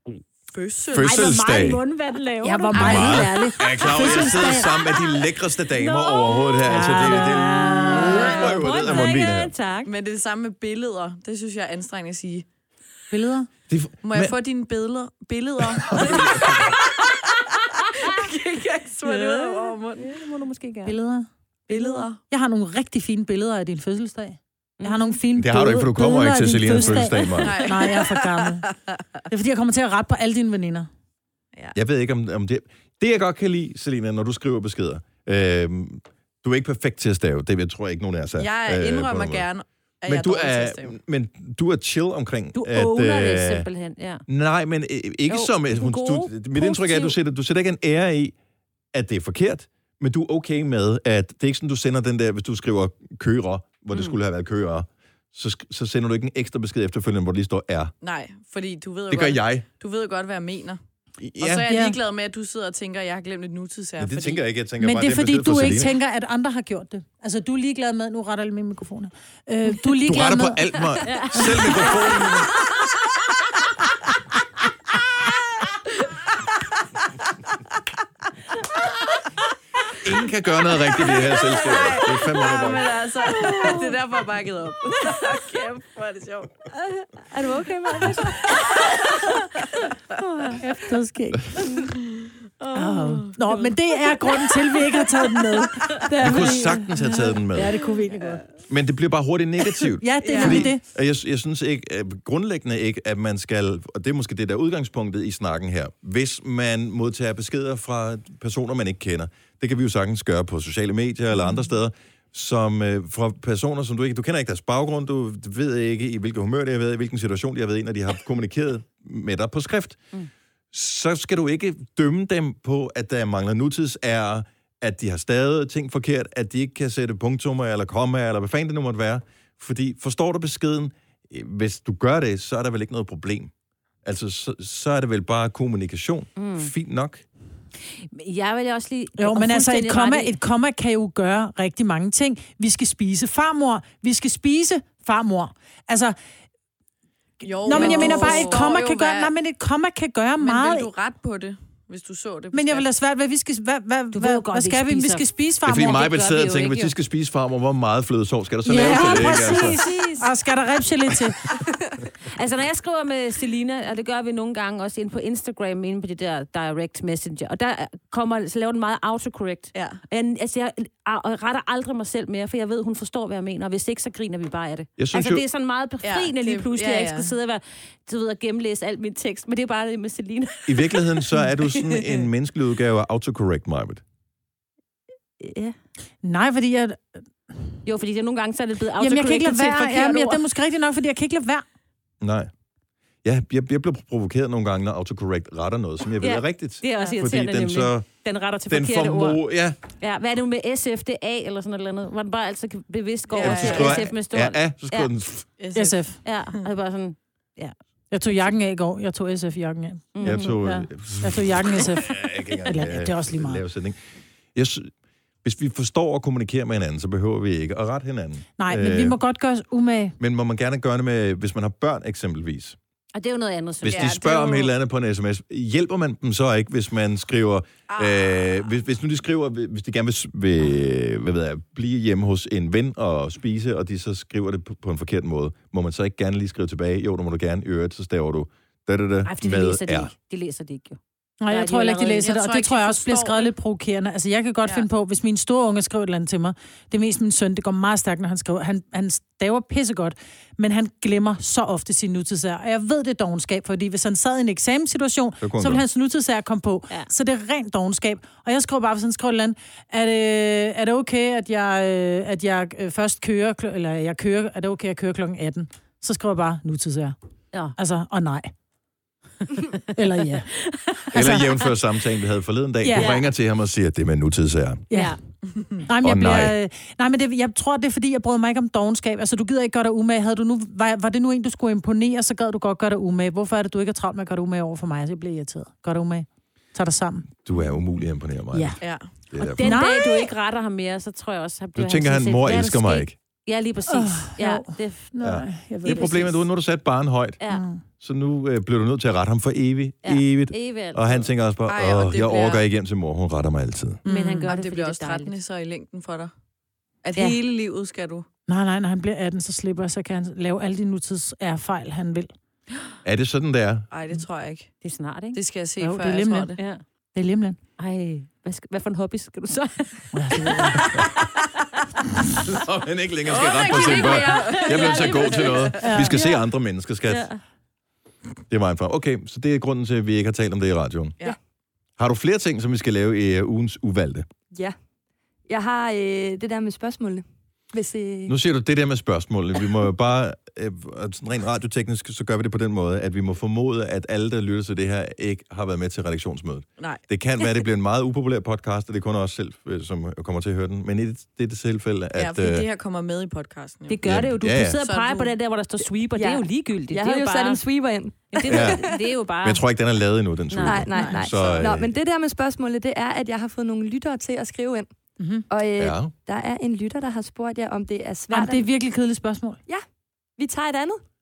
Fødsel. fødselsdag. mundvand laver Jeg var du? meget Meget. helt ærlig. Jeg er klar over, at jeg sidder sammen med de lækreste damer Nå. overhovedet her. Altså, det, det, det, det, det, det, det, det, det, Tak. Men det er det samme med billeder. Det synes jeg er anstrengende at sige. Billeder. det, det, Må jeg få dine billeder? Billeder? jeg kan ikke svært ud over munden. Det må du måske gerne. Billeder. Billeder. Jeg har nogle rigtig fine billeder af din fødselsdag. Jeg Mm. har nogle fine Det har du ikke, for du kommer billeder ikke til af din Selinas fødselsdag, Maja. Nej. Nej, jeg er for gammel. Det er, fordi jeg kommer til at rette på alle dine veninder. Jeg ved ikke, om, om det... Det, jeg godt kan lide, Selina, når du skriver beskeder, øhm, du er ikke perfekt til at stave. Det jeg tror jeg ikke, nogen af os er. øh, Jeg på indrømmer nogen måde. gerne, at Men jeg du dårlig til er, at stave. men du er chill omkring... Du owner det øh, simpelthen, ja. Nej, men øh, ikke Jo, som... du er Hun, du, gode, mit indtryk er, at du positiv. sætter, du sætter ikke en ære i, at det er forkert, Men du er okay med, at det er ikke sådan, du sender den der, hvis du skriver kører, hvor Mm. det skulle have været kører, så, sk- så sender du ikke en ekstra besked efterfølgende, hvor der lige står R. Nej, fordi du ved jo Det gør godt, jeg. Du ved jo godt, hvad jeg mener. Ja, Ja. Og så er jeg Ja. ligeglad med, at du sidder og tænker, at jeg har glemt et nutidsær. ja, det fordi... tænker jeg ikke. Jeg tænker Men bare, det er en fordi, besked fra du ikke Selina. tænker, at andre har gjort det. Altså, du er ligeglad med... Nu retter jeg min mikrofon her. øh, Du er Du ligeglad retter med... på alt, mig. Selv mikrofonen. Ingen kan gøre noget rigtigt i det her selskab. Det er fandme Ja, men underbart. altså, det er derfor, jeg bakket op. Kæft, hvor er det sjovt. Er du okay med det? Dødskæg. Oh. Nå, men det er grunden til, at vi ikke har taget den med. Det er Jeg kunne fordi- sagtens have taget den med. Ja, det kunne vi egentlig godt. Men det bliver bare hurtigt negativt. Ja, det er Fordi nemlig det. at jeg, jeg synes ikke, at grundlæggende ikke, at man skal, og det er måske det der er udgangspunktet i snakken her, hvis man modtager beskeder fra personer, man ikke kender, det kan vi jo sagtens gøre på sociale medier eller Mm. andre steder, som øh, fra personer, som du ikke, du kender ikke deres baggrund, du ved ikke, i hvilket humør de har været, i hvilken situation de har været i, når de har kommunikeret med dig på skrift. Mm. Så skal du ikke dømme dem på, at der mangler nutidsære, at de har stadig ting forkert, at de ikke kan sætte punktummer eller komma, eller hvad fanden det nu måtte være. Fordi forstår du beskeden, eh, hvis du gør det, så er der vel ikke noget problem. Altså, så, så er det vel bare kommunikation. Mm. Fint nok. Jeg vil også lige... Jo, og men altså, et fuldstændig komma, ret i- et komma kan jo gøre rigtig mange ting. Vi skal spise farmor. Vi skal spise farmor. Altså, Jo, nå, men jeg mener du bare, et forstår komma jo, kan gøre, hvad- nej, men et komma kan gøre Men meget. vil du ret på det, hvis du så det? på Men jeg vil skrift? have svært ved, at vi skal... Hvad, hvad, ved hvad, jo godt, hvad vi skal vi? Vi spiser. skal spise Det er farmor. fordi mig det vil gør sidde vi og jo tænke, hvis ikke, de jo. skal spise farmor, hvor meget flødesov skal der så Ja, laves til det? Ikke, præcis. altså? Og skal der ribsgelé til? Altså, når jeg skriver med Selina, og det gør vi nogle gange også ind på Instagram, inde på det der direct messenger, og der kommer, så laver den meget autocorrect. Ja. Og Jeg, altså, jeg a- og retter aldrig mig selv mere, for jeg ved, hun forstår, hvad jeg mener, og hvis ikke, så griner vi bare af det. Jeg synes altså, jo- det er sådan meget Ja, befriende det- ja, lige pludselig, ja, ja, ja. at jeg ikke ja. skal sidde og, være, du ved, og gennemlæse alt min tekst, men det er bare det med Selina. I virkeligheden, så er du sådan en menneskelig udgave af autocorrect, Marvitt. ja. Nej, fordi jeg... Jo, fordi det er nogle gange, så er det blevet Jamen, jeg kan autocorrect ikke lade til et være. forkert Jamen, jeg, ord. det er måske rigtigt nok, fordi jeg kan ikke lade være. Nej. Ja, jeg, jeg bliver provokeret nogle gange, når autocorrect retter noget, som jeg ved Ja, er rigtigt. Det er også Fordi irriterende, den nemlig. så... Den retter til Den forkerte ord. formår... Ja, Ja, hvad er det nu med SF, det er A eller sådan noget eller andet? Hvor den bare altså bevidst går Ja, over hvis til du ja, skriver SF med stort. ja, ja, så skriver Ja. den... SF. SF. Ja, og det er bare sådan... Jeg tog jakken af i går. Jeg tog SF-jakken af. Mm. Jeg tog... Ja. Jeg tog jakken SF. Jeg kan ikke Eller, engang, øh, det er også lige meget. lave sætning. Jeg sy- hvis vi forstår og kommunikerer med hinanden, så behøver vi ikke at rette hinanden. Nej, men vi Øh. må godt gøre os umage. Men må man gerne gøre det med, hvis man har børn eksempelvis. Og det er jo noget andet, synes Hvis jeg. de spørger om et eller andet på en sms, hjælper man dem så ikke, hvis man skriver... Ah. Øh, hvis, hvis nu de skriver, hvis de gerne vil, s- vil hvad ved jeg, blive hjemme hos en ven og spise, og de så skriver det på, på en forkert måde, må man så ikke gerne lige skrive tilbage, jo, der må du gerne i øvrigt, så staver du... Da, da, da, Nej, fordi de med læser det R. ikke. De læser det ikke, jo. Nej, Nej, jeg de tror heller ikke, de allerede- læser jeg det, tror og det ikke, tror de jeg også bliver forstår skrevet det. lidt provokerende. Altså, jeg kan godt Ja. ja. finde på, hvis min store unge skriver et eller andet til mig, det er mest min søn, det går meget stærkt, når han skriver. Han, han staver pissegodt, men han glemmer så ofte sin nutidsær. Og jeg ved, det er dogenskab, fordi hvis han sad i en eksamenssituation, kunne han så ville godt. hans nutidsær komme på. Ja. Ja. Så det er rent dogenskab. Og jeg skriver bare, hvis han skriver et eller andet, er det, er det okay, at jeg, øh, at jeg øh, først kører, kl- eller jeg kører, er det okay, at jeg kører kl. 18? Så skriver jeg bare nutidsær. Ja. Altså, og nej. eller ja. Eller jævnfør samtalen, vi havde forleden dag. Ja. Du ringer til ham og siger, at det med nutidsæren. Ja. Nej, Og men nej. jeg, bliver, øh, nej, men det, jeg tror, det er fordi, jeg brød mig ikke om dogenskab. Altså, du gider ikke gøre dig umage. Havde du nu, var, var det nu en, du skulle imponere, så gad du godt gøre dig umage. Hvorfor er det, du ikke har travlt med at gøre dig umage over for mig? Altså, jeg bliver irriteret. Gør dig umage. Tag dig sammen. Du er umulig at imponere mig. Ja. Ja. Det er derfor. Den Nej! dag, du ikke retter ham mere, så tror jeg også, at Nu tænker han, mor elsker mig ikke. Ja, lige præcis. Åh, Ja, jo. det, Nej, Ja. jeg Det er problemet, du, nu har du sat barn højt, ja. så nu øh, bliver du nødt til at rette ham for evigt, Ja. evigt. Evigt. Og han tænker også Ej, og bare, det åh, jeg bliver- overgår ikke hjem til mor, hun retter mig altid. Men han gør Og det, det fordi Mm. bliver det også er dejligt. trættende så i længden for dig. At Ja. hele livet skal du. Nej, nej, når han bliver 18, så slipper jeg, så kan han lave alle de nutids fejl, han vil. Er det sådan, det er? Nej, det tror jeg ikke. Det er snart, ikke? Det skal jeg se, Jo, før det er jeg lige tror med. det. Ja. Det er limland. Ej, hvad, skal, hvad for en hobby skal du så? Om han ikke længere skal rette på sine børn. Jeg bliver nødt til at gå til noget. Vi skal se andre mennesker, skat. Det er vejen frem. Okay, så det er grunden til, at vi ikke har talt om det i radioen. Ja. Har du flere ting, som vi skal lave i øh, ugens uvalgte? Ja. Jeg har øh, det der med spørgsmålene. Hvis det... Nu siger du det der med spørgsmålene. Vi må jo bare, øh, sådan rent radioteknisk, så gør vi det på den måde, at vi må formode, at alle, der lytter til det her, ikke har været med til redaktionsmødet. Nej. Det kan være, at det bliver en meget upopulær podcast, og det er kun os selv, øh, som kommer til at høre den. Men i det, det er det tilfælde, Ja, at... fordi det Øh, her kommer med i podcasten. Jo. Det gør Ja, ja, det jo. Du, ja, ja, ja. ja. du sidder Så og er peger du- på den der, hvor der står sweeper. Ja. Det er Ja. jo ligegyldigt. Jeg det havde er jo bare... sat en sweeper ind. Ja, det, er, ja. det er jo bare... men jeg tror ikke, den er lavet endnu, den tur. Nej, nej, nej. Så, øh, Nå, men det der med spørgsmålet, det er, at jeg har fået nogle lyttere til at skrive ind. Mhm. Og øh, ja. Ja. der er en lytter, der har spurgt jer, om det er svært. Jamen, det er at- et virkelig kedeligt spørgsmål. Vi tager et andet.